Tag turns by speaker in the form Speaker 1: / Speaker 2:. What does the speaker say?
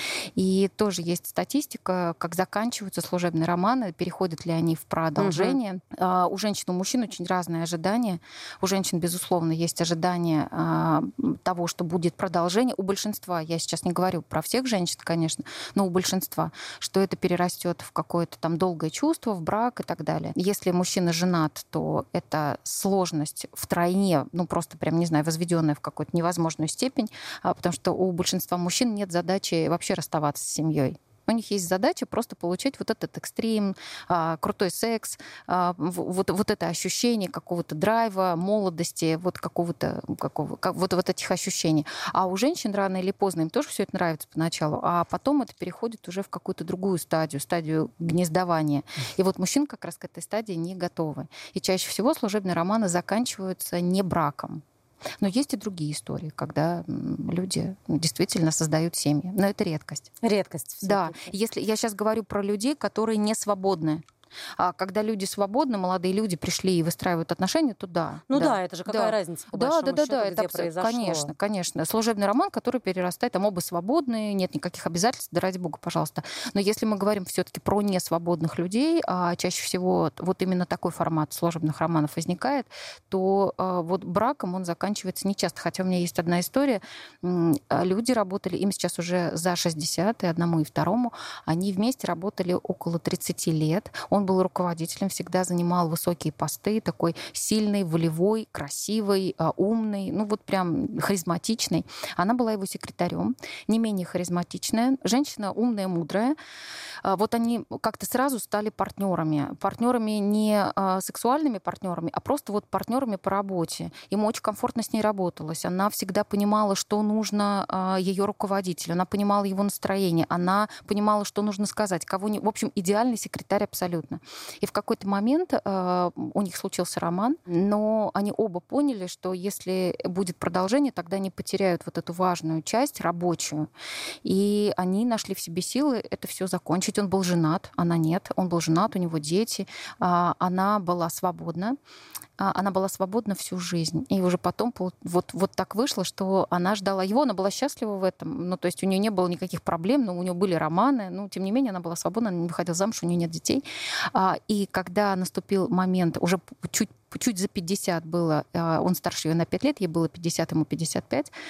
Speaker 1: И тоже есть статистика, как заканчиваются служебные романы, переходят ли они в продолжение. Угу. У женщин и мужчин очень разные ожидания. У женщин, безусловно, есть ожидания а, того, что будет продолжение. У большинства, я сейчас не говорю про всех женщин, конечно, но у большинства, что это перерастет в какое-то там долгое чувство, в брак и так далее. Если мужчина женат, то это сложность втройне, ну просто прям, не знаю, возведенная в какую-то невозможную степень, а, потому что у большинства мужчин нет задачи вообще вообще расставаться с семьей. У них есть задача просто получать вот этот экстрим, а, крутой секс, а, вот, вот это ощущение какого-то драйва, молодости, вот какого-то, какого, как, вот, вот этих ощущений. А у женщин рано или поздно им тоже все это нравится поначалу, а потом это переходит уже в какую-то другую стадию, стадию гнездования. И вот мужчин как раз к этой стадии не готовы. И чаще всего служебные романы заканчиваются не браком. Но есть и другие истории, когда люди действительно создают семьи. Но это редкость.
Speaker 2: Редкость.
Speaker 1: Да. Если я сейчас говорю про людей, которые не свободны. А когда люди свободны, молодые люди пришли и выстраивают отношения, то да.
Speaker 2: Ну
Speaker 1: да,
Speaker 2: да это же какая
Speaker 1: да.
Speaker 2: разница по
Speaker 1: да, да, да,
Speaker 2: счету,
Speaker 1: да,
Speaker 2: где
Speaker 1: это
Speaker 2: произошло.
Speaker 1: Конечно, конечно. Служебный роман, который перерастает, там оба свободные, нет никаких обязательств, да ради бога, пожалуйста. Но если мы говорим все-таки про несвободных людей, а чаще всего вот именно такой формат служебных романов возникает, то а, вот браком он заканчивается нечасто. Хотя у меня есть одна история. А, люди работали, им сейчас уже за 60, и одному, и второму, они вместе работали около 30 лет. Он был руководителем, всегда занимал высокие посты, такой сильный, волевой, красивый, а, умный, ну вот прям харизматичный. Она была его секретарем, не менее харизматичная, женщина умная, мудрая. А, вот они как-то сразу стали партнерами. Партнерами не а, сексуальными партнерами, а просто вот партнерами по работе. Ему очень комфортно с ней работалось. Она всегда понимала, что нужно ее руководителю. Она понимала его настроение. Она понимала, что нужно сказать. Кого не... В общем, идеальный секретарь абсолютно. И в какой-то момент э, у них случился роман, но они оба поняли, что если будет продолжение, тогда они потеряют вот эту важную часть рабочую. И они нашли в себе силы это все закончить. Он был женат, она нет. Он был женат, у него дети. Э, она была свободна. А, она была свободна всю жизнь. И уже потом вот, вот так вышло, что она ждала его, она была счастлива в этом. Ну, то есть у нее не было никаких проблем, но у нее были романы, но тем не менее она была свободна, она не выходила замуж, у нее нет детей. А, и когда наступил момент, уже чуть чуть за 50 было, а, он старше ее на 5 лет, ей было 50, ему 55,